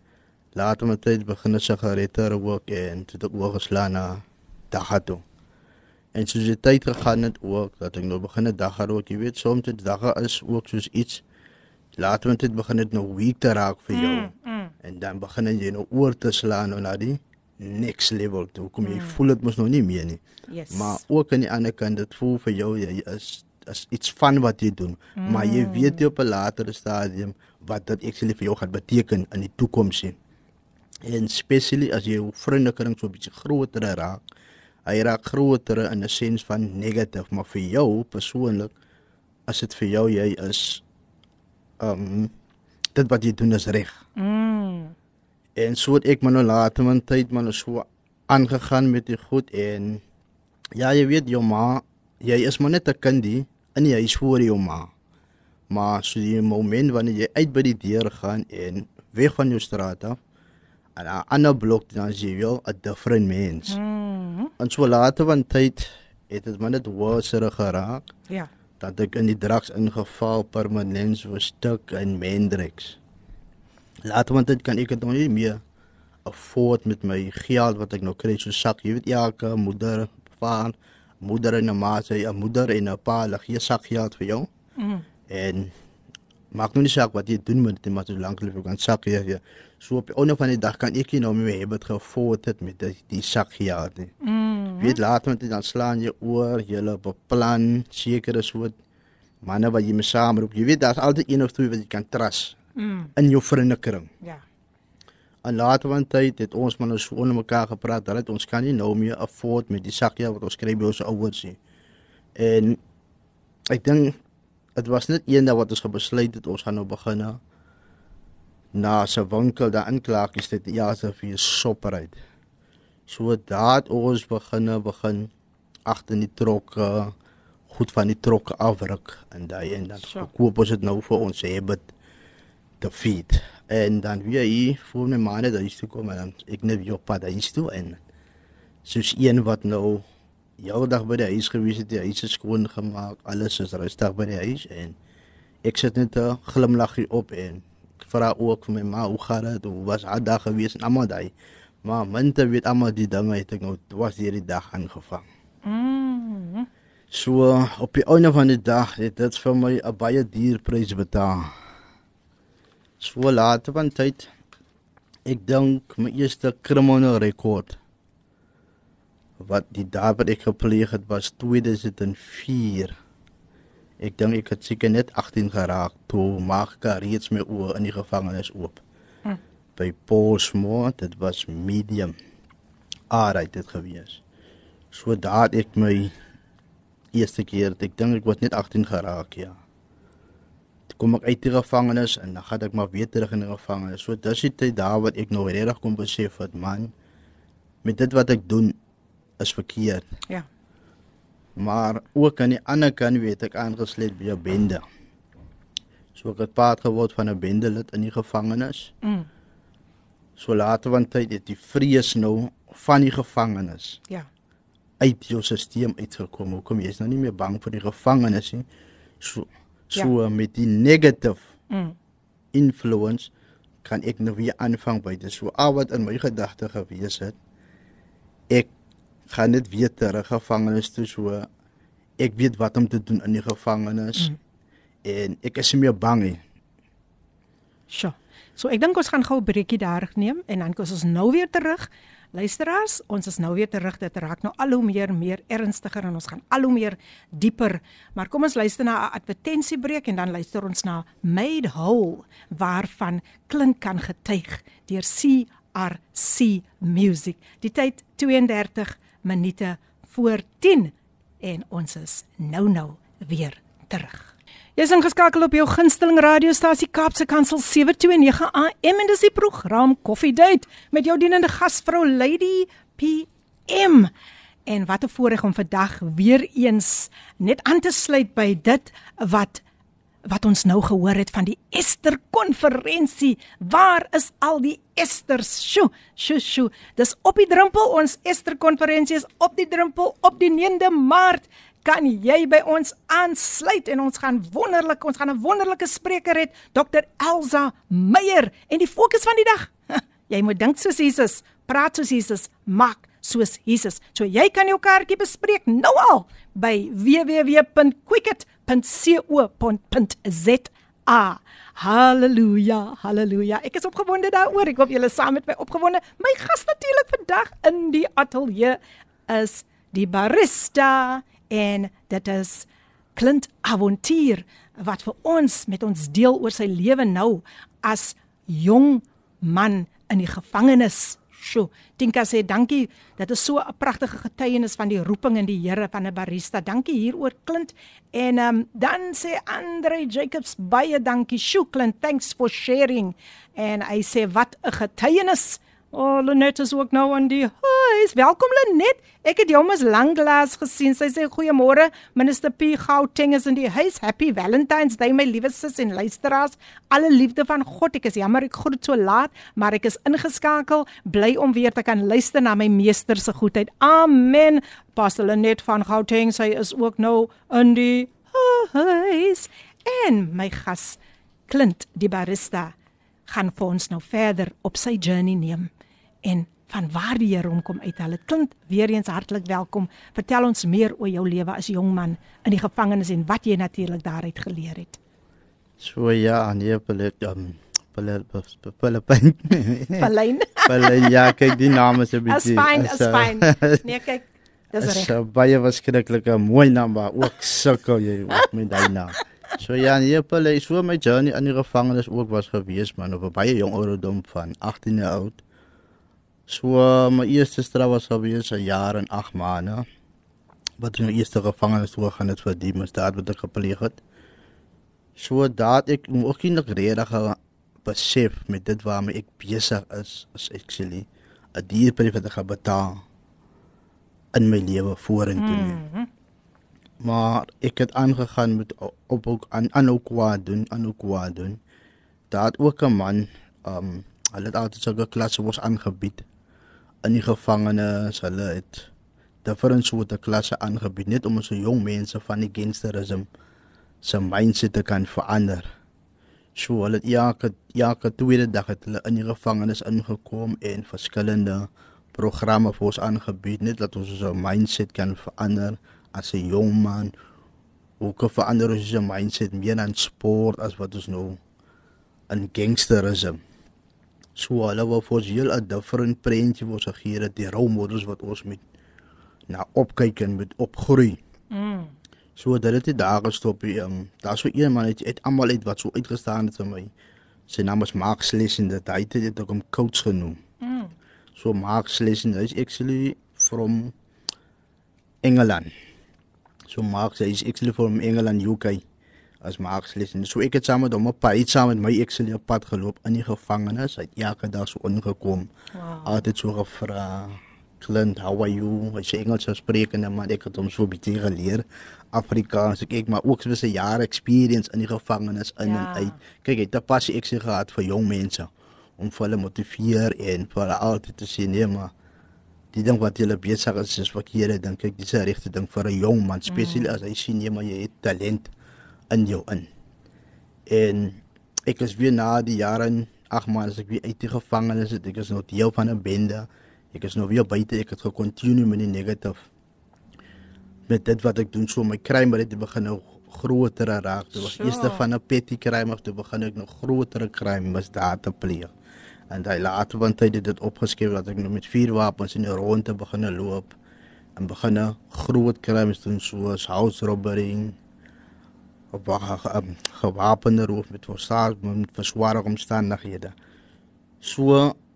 Later met tyd begin sigarette rook en toe het ek oorgeslaan na dagga toe. En soos die tyd gegaan het ook dat ek nou begin 'n dagga rook, jy weet soms dit dagga is ook soos iets later met tyd begin dit nou weak te raak vir jou. Mm, mm. En dan begin jy nou oor te slaan nou na die next level toe. Kom jy voel dit mos nog nie meer nie. Yes. Maar ook aan die ander kant dit voel vir jou jy is is iets van wat jy doen, mm. maar jy weet jy op 'n latere stadium wat dit actually vir jou gaan beteken in die toekoms sien. En spesiaal as jy jou vriendekring so 'n bietjie groter raak. Hy raak groter in 'n sens van negatief, maar vir jou persoonlik as dit vir jou jy is um dit wat jy doen is reg. Mm. En so het ek maar nou later met tyd maar nou so aangegaan met die goed en ja, jy weet jou ma, jy is maar net 'n kindie in die huis voor jou ma. Maar so die moment wanneer jy uit by die deur gaan en weg van jou straat af en 'n ander blok dan is jy wel 'n different mens. Mm. En so later van tyd het dit maar net worser geraak Ja. dat ek in die drugs ingeval permanent so stuk in Mendrix. Later want dit kan ek dit nog nie meer afford met my geld wat ek nou kry so sak. Jy weet elke moeder, vader, moeder en 'n ma sê 'n moeder en 'n pa lag hier sak geld vir jou. Mm. En maak nou nie saak wat jy doen met dit maar solank jy kan sak hier. Ja. So op 'n ander van die dag kan ek nie nou meer hê wat gevoerd het met die, die sak geld nie. Mm. Weet later met dan slaan jy oor, jy beplan sekere soort manne wat jy mee saamroep. Jy weet daar's altyd een of twee wat jy kan trust Mm. in jou vriendekring. Ja. En later van tyd het ons maar nou so onder mekaar gepraat dat ons kan nie nou meer afford met die sakkie wat ons kry by ons ouers nie. En ek dink dit was net eendag wat ons gebesluit het ons gaan nou begin na 'n winkel daar in Klaakies dit ja so vir sopperheid. So daad ons begin begin agter in die trokke goed van die trokke afruk en daai en dan Sure. koop ons dit nou vir ons hebben te feed. En dan weer hier voor my maande daar is toe kom en dan ek net weer op pad huis toe en soos een wat nou jou dag by die huis gewees het, die huis is skoon gemaak, alles is rustig by die huis en ek sit net 'n glimlaggie op en vra ook vir my ma hoe gaan dit? Hoe was haar dag gewees en almal daai. Maar mense weet almal die dinge het ek nou was hierdie dag aangevang. Mm. So op die einde van die dag het dit vir my 'n baie duur prys betaal. So later van tyd ek dink my eerste kriminele rekord wat die daad wat ek gepleeg het was 2004. Ek dink ek het seker net 18 geraak toe maak ek reeds my oë in die gevangenis oop. Hm. By Paulsmoor, dit was medium. Alright dit gewees. So daad ek my eerste keer, ek dink ek was net 18 geraak, ja. Kom ek uit die gevangenis en dan gaan ek maar weer terug in die gevangenis. So dis die tyd daar wat ek nou regtig kom besef het, man, met dit wat ek doen is verkeerd. Ja. Maar ook aan die ander kant weet ek aangesluit by 'n bende. So ek het paart geword van 'n bendelid in die gevangenis. Mm. So later van tyd het die vrees nou van die gevangenis Ja. uit jou stelsel uitgekom. Hoekom jy is nou nie meer bang vir die gevangenis nie. So so ja. met die negative Mm. influence kan ek nou weer aanvang by dit. So al wat in my gedagte gewees het, ek gaan net weer terug gevangenis toe so ek weet wat om te doen in die gevangenis mm. en ek is nie meer bang nie. Sjoe. So ek dink ons gaan gou 'n breekie daar neem en dan kos ons nou weer terug. Luisteraars, ons is nou weer terug. Dit raak nou al hoe meer meer ernstiger en ons gaan al hoe meer dieper. Maar kom ons luister na 'n advertensiebreek en dan luister ons na Made Whole waarvan klink kan getuig deur CRC Music. Die tyd 32 minute voor 10 en ons is nou nou weer terug. Jy's ingeskakel op jou gunsteling radiostasie Kaapse Kansel 729 AM en dis die program Coffee Date met jou dienende gasvrou Lady PM. En wat 'n voorreg om vandag weer eens net aan te sluit by dit wat wat ons nou gehoor het van die Ester konferensie. Waar is al die Esters? Sjoe, sjoe, sjoe. Dis op die drempel ons Ester konferensie is op die drempel op die 9de Maart kan jy by ons aansluit en ons gaan wonderlik ons gaan 'n wonderlike spreker hê Dr Elsa Meyer en die fokus van die dag jy moet dink soos Jesus praat soos Jesus maak soos Jesus so jy kan jou kaartjie bespreek nou al by www.quicket.co.za Halleluja, halleluja. Ek is opgewonde daaroor. Ek hoop julle saam met my opgewonde. My gas natuurlik vandag in die ateljee is die barista en dit is Clint Avontuur wat vir ons met ons deel oor sy lewe nou as jong man in die gevangenis. Sjoe, Tinka sê dankie. Dit is so 'n pragtige getuienis van die roeping in die Here van 'n barista. Dankie hieroor Clint. En ehm um, dan sê Andre Jacobs baie dankie. Sjoe Clint, thanks for sharing. En hy sê wat 'n getuienis. Oh, Lenet is ook nou aan die huis. Welkom Lenet. Ek het jou mos lanklaas gesien. Sy sê goeiemôre. Minister P Gauteng is in die huis. Happy Valentine's Day my liewe sis en luisteraars. Alle liefde van God. Ek is jammer ek groet so laat, maar ek is ingeskakel. Bly om weer te kan luister na my meester se goedheid. Amen. Pastor Lenet van Gauteng sy is ook nou in die huis. En my gas Clint die barista gaan vir ons nou verder op sy journey neem en van waar die Here hom kom uithaal. Dit klink weer eens hartlik welkom. Vertel ons meer oor jou lewe as jong man in die gevangenis en wat jy natuurlik daaruit geleer het. So ja, nee, Pilet, um, Pilet, Pilet. Pilet, ja, kyk die naam is 'n As bietjie. fyn, as fyn. Nee, kyk, dis reg. So baie verskriklike mooi naam, maar ook sukkel jy ook met daai naam. So ja, nee, Pilet, so my journey in die gevangenis ook was gewees man, op 'n baie jong ouderdom van 18 jaar oud. So my eerste straf was gewees 'n jaar en 8 maande. Wat in die eerste gevangenis toe gaan het vir die misdaad wat ek gepleeg het. So dat ek ook nie regtig besef met dit waarmee ek besig is as actually 'n dierbrief wat ek gaan betaal in my lewe vorentoe. Mm -hmm. Maar ek het aangegaan met op ook aan aan ook kwaad doen, aan ook kwaad doen. Daar ook 'n man, um hulle het altyd so 'n klas was aangebied in die gevangenes, hulle het different soorte klasse aangebied net om so jong mense van die gangsterisme se mindset te kan verander. So hulle het elke elke tweede dag het hulle in die gevangenis ingekom en verskillende programme vir ons aangebied net dat ons so mindset kan verander as 'n jong man. Hoe kan verander ons se mindset meer aan sport as wat ons nou in gangsterisme So hulle wou vir ons heel 'n different prentjie wou gee dat die rolmodels wat ons met na opkyk en met opgroei. Mm. So dat dit daar gestop. Um, daar so een man het, het almal uit wat so uitgestaan het vir my. Sy naam is Mark Slesen dat hy het dit ook 'n coach genoem. Mm. So Mark Slesen is actually from Engeland. So Mark is actually from England UK as Max lees. So ek het saam met hom op pad saam met my eksel op pad geloop in die gevangenis. Hy het elke dag so ingekom. Wow. Altyd so gevra, "Clint, how are you?" Hy sê Engels spreek en maar ek het hom so bietjie geleer Afrikaans. Ek ek maar ook so 'n jaar experience in die gevangenis in ja. en uit. Kyk, hy het 'n passie ek sê gehad vir jong mense om vir hulle motiveer en vir hulle altyd te sien nee maar die ding wat jy besig is is verkeerde dink ek dis 'n regte ding vir 'n jong man spesiaal mm. as hy sien nee maar jy het talent in jou in. En ek is weer na die jare 8 maande as ek weer uit die gevangenis het, ek is nog deel van 'n bende. Ek is nog weer buite, ek het gekontinueer met die negative met dit wat ek doen so my crime het begin nou groter raak. Dit was Sure. eerste van 'n petty crime af toe begin ek nog groter crime misdaad te pleeg. En daai later want hy het dit opgeskryf dat ek nou met vier wapens in die ronde begin loop en begin groot crimes doen soos house robbery gewapende roof met versaak met versware omstandighede. So